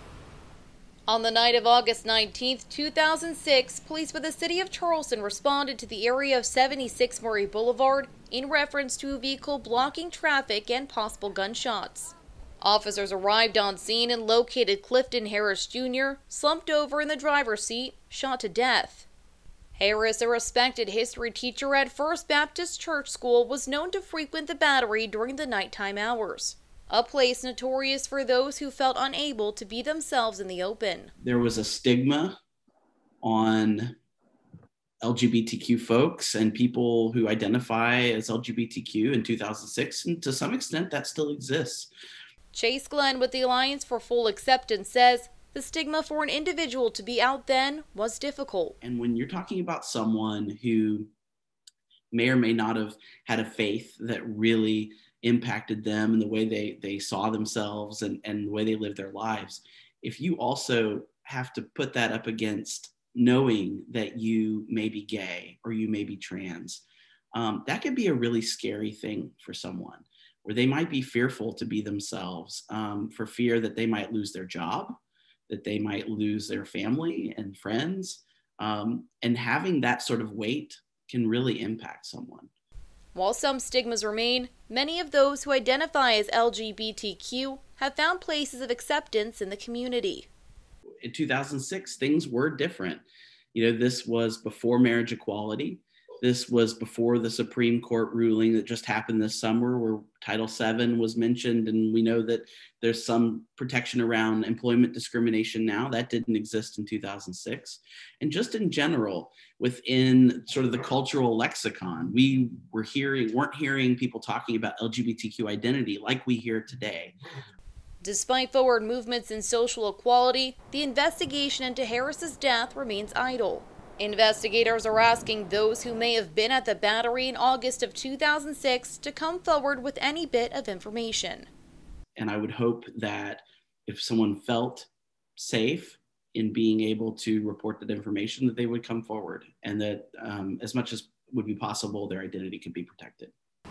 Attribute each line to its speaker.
Speaker 1: On the night of August 19, 2006, police with the city of Charleston responded to the area of 76 Murray Boulevard in reference to a vehicle blocking traffic and possible gunshots. Officers arrived on scene and located Clifton Harris Jr., slumped over in the driver's seat, shot to death. Harris, a respected history teacher at First Baptist Church School, was known to frequent the battery during the nighttime hours, a place notorious for those who felt unable to be themselves in the open.
Speaker 2: There was a stigma on LGBTQ folks and people who identify as LGBTQ in 2006, and to some extent that still exists.
Speaker 1: Chase Glenn with the Alliance for Full Acceptance says the stigma for an individual to be out then was difficult.
Speaker 2: And when you're talking about someone who may or may not have had a faith that really impacted them and the way they, they saw themselves and, and the way they lived their lives, if you also have to put that up against knowing that you may be gay or you may be trans, um, that could be a really scary thing for someone where they might be fearful to be themselves um, for fear that they might lose their job, that they might lose their family and friends. Um, and having that sort of weight can really impact someone.
Speaker 1: While some stigmas remain, many of those who identify as LGBTQ have found places of acceptance in the community.
Speaker 2: In 2006, things were different. You know, this was before marriage equality. This was before the Supreme Court ruling that just happened this summer, where Title VII was mentioned. And we know that there's some protection around employment discrimination now. That didn't exist in 2006. And just in general, within sort of the cultural lexicon, we were hearing, weren't hearing people talking about LGBTQ identity like we hear today.
Speaker 1: Despite forward movements in social equality, the investigation into Harris's death remains idle. Investigators are asking those who may have been at the battery in August of 2006 to come forward with any bit of information.
Speaker 2: And I would hope that if someone felt safe in being able to report that information, that they would come forward and that um, as much as would be possible, their identity could be protected.